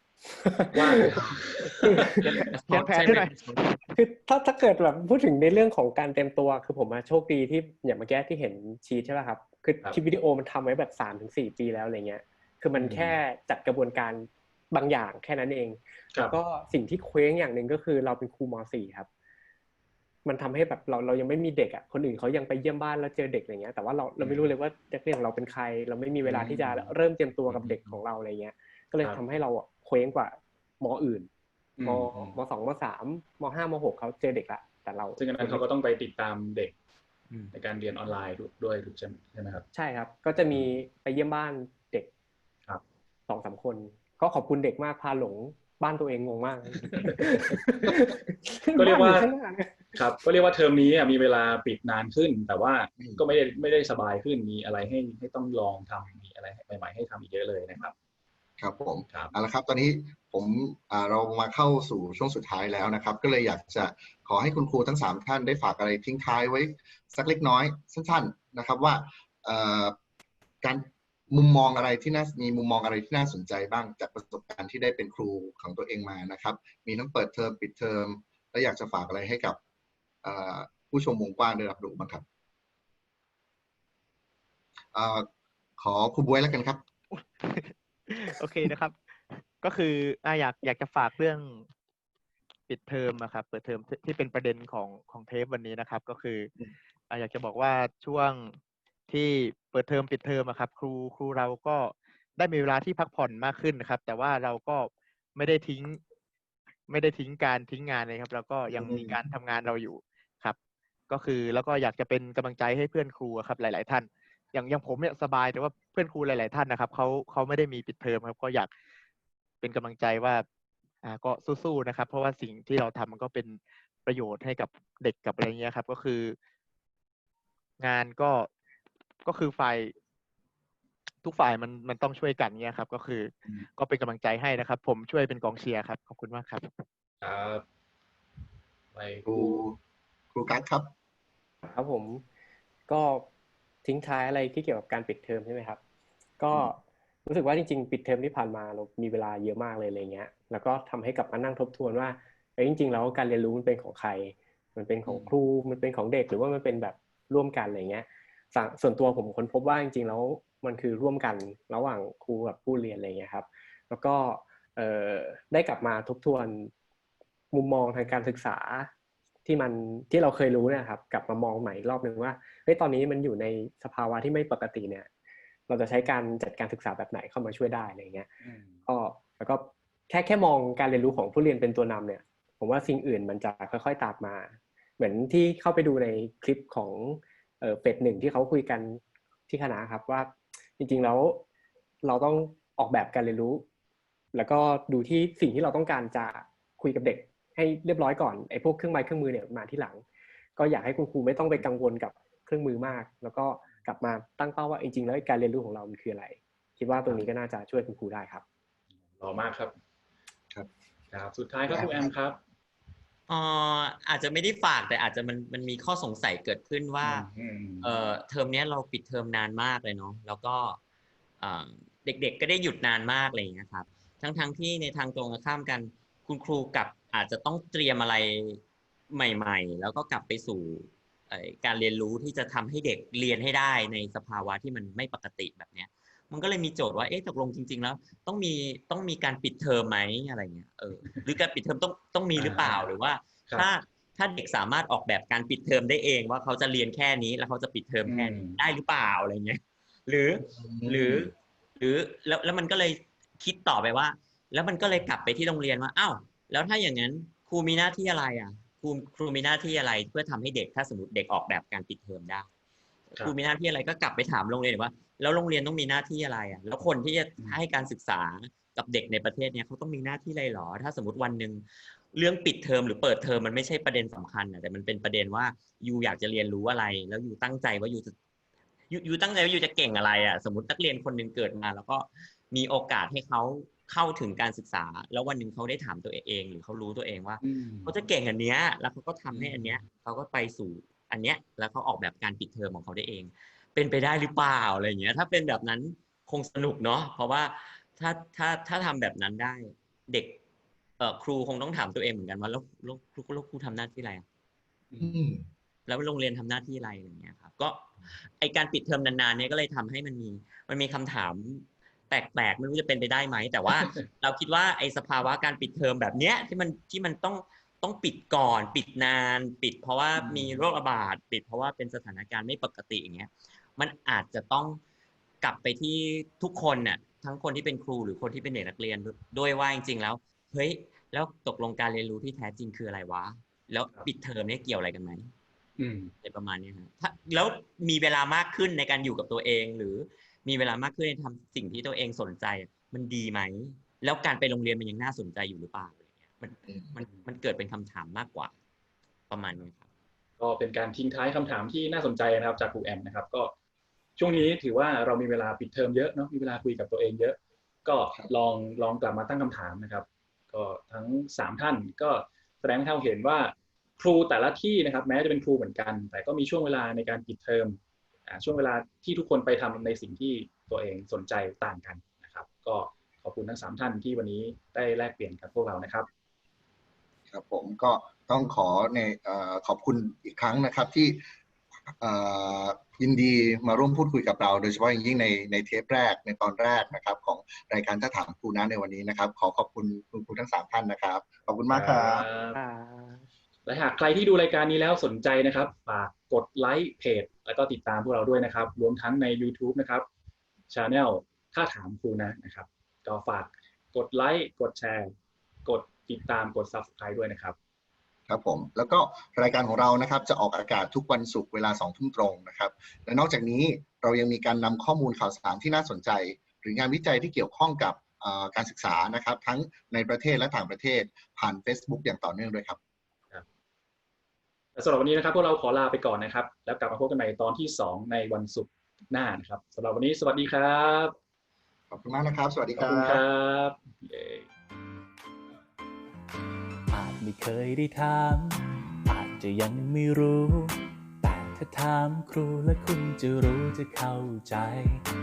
ว่างเลยครับเขียนแผนให้หน่อยคือถ้าถ้าเกิดแบบพูดถึงในเรื่องของการเตรียมตัว คือผมมาโชคดีที่อย่างเมื่อกี้ที่เห็นชีทใช่ป่ะครับ คือครับคลิปวิดีโอมันทำไว้แบบสามถึงสี่ปีแล้วอะไรเงี้ย คือมันอืมแค่จัดกระบวนการบางอย่างแค่นั้นเองครับแล้วก็สิ่งที่เคว้งอย่างหนึ่งก็คือเราเป็นครูมสี่ครับ มันทำให้แบบเราเรายังไม่มีเด็กอะคนอื่นเขายังไปเยี่ยมบ้านแล้วเจอเด็กอะไรเงี้ยแต่ว่าเราเราไม่รู้เลยว่าเด็กเรียนของเราเป็นใคร เราไม่มีเวลาที่จะเริ่มเตรียมตัวกับเด็กของเราอะไรเงี้ย ก็เลยครับทำให้เราอะเคว้งกว่าหมออื่นมอืมมสองมสามมห้ามหกเขาเจอเด็กละแต่เรา ซึ่งอันนั้นเขาก็ต้องไปติดตามเด็กอืมในการเรียนออนไลน์ด้วยใช่ไหมใช่ไหมครับ ใช่ครับ ก็จะมีไปเยี่ยมบ้านเด็กครับสองสามคน ก็ขอบคุณเด็กมากพาหลงบ้านตัวเองงงมาก ก็เรียกว่า บ้นอข้งหน้เนี่ยครับก็เรียกว่าเทอมนี้อะมีเวลาปิดนานขึ้น แต่ว่าอืมก็ไม่ได้ไม่ได้สบายขึ้นมีอะไรให้ให้ต้องลองทำมีอะไรใหม่ๆให้ทำอีกเยอะเลยนะครับ ครับผมครับเอาละครับ ตอนนี้ผมอ่าเรามาเข้าสู่ช่วงสุดท้ายแล้วนะครับ ก็เลยอยากจะขอให้คุณครูทั้งสามท่านได้ฝากอะไรทิ้งท้ายไว้สักเล็กน้อยสั้นๆนะครับว่าเอ่อการมุมมองอะไรที่น่ามีมุมมองอะไรที่น่าสนใจบ้างจากประสบการณ์ที่ได้เป็นครูของตัวเองมานะครับ มีทั้งเปิดเทอมปิดเทอมและอยากจะฝากอะไรให้กับเอ่อ ผู้ชมวงกว้างได้รับรู้บ้างครับเอ่อขอครูบวยแล้วกันครับ โอเคนะครับ ก็คืออะอยากอยากจะฝากเรื่องปิดเทอมอะครับ เปิดเทอมที่ที่เป็นประเด็นของของเทปวันนี้นะครับ ก็คืออะอยากจะบอกว่าช่วงที่เปิดเทอมปิดเทอมอะครับ ครูครูเราก็ได้มีเวลาที่พักผ่อนมากขึ้นนะครับ แต่ว่าเราก็ไม่ได้ทิ้ง ไม่ได้ทิ้งการทิ้งงานเลยครับแล้วก็ยังมีอืมการทำงานเราอยู่ครับ ก็คือแล้วก็อยากจะเป็นกำลังใจให้เพื่อนครูอะครับหลาย ๆ ท่าน อย่างอย่างผมเนี่ยสบายแต่ว่าเพื่อนครูหลาย ๆ ท่านนะครับเขาเขาไม่ได้มีปิดเทอมครับ ก็อยากเป็นกำลังใจว่าอ่าก็สู้ๆนะครับ เพราะว่าสิ่งที่เราทำมันก็เป็นประโยชน์ให้กับเด็กกับอะไรเงี้ยครับ ก็คือ งานก็ก็คือฝ่ายทุกฝ่ายมันมันต้องช่วยกันเนี่ยครับ ก็คืออมก็เป็นกำลังใจให้นะครับ ผมช่วยเป็นกองเชียร์ครับ ขอบคุณมากครับ ครับไปครู ครูกั๊กครับ ครับผมก็ทิ้งท้ายอะไรที่เกี่ยวกับการปิดเทอมใช่ไหมครับ ก็รู้สึกว่าจริงๆ ปิดเทอมที่ผ่านมาเรามีเวลาเยอะมากเลยอะไรเงี้ย แล้วก็ทำให้กลับมานั่งทบทวนว่าเอ้ยจริง ๆ แล้วการเรียนรู้มันเป็นของใคร มันเป็นของอืมครู มันเป็นของเด็กหรือว่ามันเป็นแบบร่วมกันอะไรเงี้ยสส่วนตัวผมค้นพบว่าจริงๆ แล้วมันคือร่วมกันระหว่างครูกับผู้เรียนอะไรเงี้ยครับ แล้วก็เอ่อได้กลับมาทบทวนมุมมองทางการศึกษา ที่มันที่เราเคยรู้เนะครับ กลับมามองใหม่อีกรอบหนึ่งว่าเฮ้ยตอนนี้มันอยู่ในสภาวะที่ไม่ปกติเนี่ย เราจะใช้การจัดการศึกษาแบบไหนเข้ามาช่วยได้อะไรเงี้ยอืมก็แล้วก็แค่แค่มองการเรียนรู้ของผู้เรียนเป็นตัวนำเนี่ย ผมว่าสิ่งอื่นมันจะค่อย ๆ ตามมา เหมือนที่เข้าไปดูในคลิปของเออเฟสหนึ่งที่เขาคุยกันที่คณะครับว่าจริงๆแล้วเราต้องออกแบบการเรียนรู้ แล้วก็ดูที่สิ่งที่เราต้องการจะคุยกับเด็ก ให้เรียบร้อยก่อนไอ้พวกเครื่องไม้เครื่องมือเนี่ยมาที่หลัง ก็อยากให้คุณครูไม่ต้องไปกังวลกับเครื่องมือมาก แล้วก็กลับมาตั้งเป้าว่าจริงๆแล้วการเรียนรู้ของเรามันคืออะไร คิดว่าตรงนี้ก็น่าจะช่วยคุณครูได้ครับหล่อมากครับครับครับสุดท้ายครับครูแอมครับเอ่ออาจจะไม่ได้ฝากแต่อาจจะมันมันมีข้อสงสัยเกิดขึ้นว่าอืมเอ่อเทอมเนี้ยเราปิดเทอมนานมากเลยเนาะแล้วก็เอ่อเด็กๆก็ได้หยุดนานมากอะไรอย่างเงี้ยครับ ทั้งๆที่ในทางตรงกันข้ามกันคุณครูกลับ อาจจะต้องเตรียมอะไรใหม่ ๆ แล้วก็กลับไปสู่เอ่อการเรียนรู้ที่จะทำให้เด็กเรียนให้ได้ในสภาวะที่มันไม่ปกติแบบเนี้ย มันก็เลยมีโจทย์ว่าเอ๊ะตกลงจริง ๆ แล้ว ต้องมีต้องมีการปิดเทอมไหมอะไรเงี้ยเออหรือการปิดเทอมต้องต้องมีหรือเปล่าหรือว่าครับถ้าถ้าเด็กสามารถออกแบบการปิดเทอมได้เอง ว่าเขาจะเรียนแค่นี้แล้วเขาจะปิดเทอมแค่นี้อืมได้หรือเปล่าอะไรเงี้ยหรือหรือ หรือแล้วแล้วมันก็เลยคิดต่อไปว่า แล้วมันก็เลยกลับไปที่โรงเรียนว่าอ้าว แล้วถ้าอย่างนั้นครูมีหน้าที่อะไรอะครูครูมีหน้าที่อะไรเพื่อทำให้เด็กถ้าสมมติเด็กออกแบบการปิดเทอมได้ครับครูมีหน้าที่อะไรก็กลับไปถามโรงเรียนว่า แล้วโรงเรียนต้องมีหน้าที่อะไรอะ แล้วคนที่จะให้การศึกษากับเด็กในประเทศเนี้ยเขาต้องมีหน้าที่อะไรหรอ ถ้าสมมติวันหนึ่งเรื่องปิดเทอมหรือเปิดเทอมมันไม่ใช่ประเด็นสำคัญนะแต่มันเป็นประเด็นว่ายูอยากจะเรียนรู้อะไร แล้วยูตั้งใจว่ายูจะยูยูตั้งใจว่ายูจะเก่งอะไรอะ สมมตินักเรียนคนหนึ่งเกิดมา แล้วก็มีโอกาสให้เขา เข้าถึงการศึกษา แล้ววันหนึ่งเขาได้ถามตัวเอง หรือเขารู้ตัวเองว่าอืมเขาจะเก่งอันเนี้ย แล้วเขาก็ทำให้อันเนี้ยเขาก็ไปสู่อันเนี้ย แล้วเขาออกแบบการปิดเทอมของเขาได้เอง เป็นไปได้หรือเปล่าอะไรอย่างเงี้ย ถ้าเป็นแบบนั้นคงสนุกเนาะเพราะว่าถ้าถ้าถ้าทำแบบนั้นได้ เด็กเอ่อครูคงต้องถามตัวเองเหมือนกันว่าแล้วแล้วแล้วแล้วครูทำหน้าที่อะไรอะอืมแล้วโรงเรียนทำหน้าที่อะไรอะไรอย่างเงี้ยครับ ก็ไอการปิดเทอมนานๆเนี้ยก็เลยทำให้มันมี มันมีคำถาม แปลกๆไม่รู้จะเป็นไปได้ไหม แต่ว่าเราคิดว่าไอสภาวะการปิดเทอมแบบเนี้ยที่มันที่มันต้องต้องปิดก่อน ปิดนาน ปิดเพราะว่าอืมมีโรคระบาดปิดเพราะว่าเป็นสถานการณ์ไม่ปกติอย่างเงี้ยมันอาจจะต้องกลับไปที่ทุกคนน่ะทั้งคนที่เป็นครูหรือคนที่เป็นเด็กนักเรียนด้วยว่าจริงๆแล้วเฮ้ยแล้วตกลงการเรียนรู้ที่แท้จริงคืออะไรวะ แล้วปิดเทอมเนี่ยเกี่ยวอะไรกันไหมอืมอะไรประมาณเนี้ยฮะถ้าแล้วมีเวลามากขึ้นในการอยู่กับตัวเองหรือ มีเวลามากขึ้นในทำสิ่งที่ตัวเองสนใจ มันดีไหม แล้วการไปโรงเรียนมันยังน่าสนใจอยู่หรือเปล่าอะไรเงี้ยมันอืมมันมันเกิดเป็นคำถามมากกว่า ประมาณนี้ครับ ก็เป็นการทิ้งท้ายคำถามที่น่าสนใจนะครับจากครูแอมนะครับ ก็ช่วงนี้ถือว่าเรามีเวลาปิดเทอมเยอะเนาะมีเวลาคุยกับตัวเองเยอะ ก็ลองลองกลับมาตั้งคำถามนะครับ ก็ทั้งสามท่านก็แสดงให้เราเห็นว่าครูแต่ละที่นะครับ แม้จะเป็นครูเหมือนกัน แต่ก็มีช่วงเวลาในการปิดเทอมอ่า ช่วงเวลาที่ทุกคนไปทำในสิ่งที่ตัวเองสนใจต่างกันนะครับ ก็ขอบคุณทั้งสามท่านที่วันนี้ได้แลกเปลี่ยนกับพวกเรานะครับ ครับผมก็ต้องขอในเอ่อขอบคุณอีกครั้งนะครับที่เอ่อยินดีมาร่วมพูดคุยกับเรา โดยเฉพาะอย่างยิ่งในในเทปแรกในตอนแรกนะครับ ของรายการถ้าถามครูนะในวันนี้นะครับ ขอขอบคุณคุณครูทั้งสามท่านนะครับ ขอบคุณมากครับอ่า และหากใครที่ดูรายการนี้แล้วสนใจนะครับฝากกดไลค์เพจแล้วก็ติดตามพวกเราด้วยนะครับ รวมทั้งใน YouTube นะครับช anel ถ้าถามครูนะนะครับ ก็ฝากกดไลค์กดแชร์ กดติดตามกด Subscribe ด้วยนะครับ ครับผม แล้วก็รายการของเรานะครับจะออกอากาศทุกวันศุกร์เวลาสองทุ่มตรงนะครับ และนอกจากนี้เรายังมีการนำข้อมูลข่าวสารที่น่าสนใจ หรืองานวิจัยที่เกี่ยวข้องกับเอ่อการศึกษานะครับ ทั้งในประเทศและต่างประเทศผ่าน Facebook อย่างต่อเนื่องด้วยครับ สำหรับวันนี้นะครับพวกเราขอลาไปก่อนนะครับ แล้วกลับมาพบกันใหม่ตอนที่ 2 ในวันศุกร์หน้านะครับสำหรับวันนี้สวัสดีครับ ขอบคุณมากนะครับ สวัสดีขคอบรัคุณคบ รับเย้อาจไม่เคยได้ถาม อาจจะยังไม่รู้ แต่ถ้าถามครูและคุณจะรู้จะเข้าใจ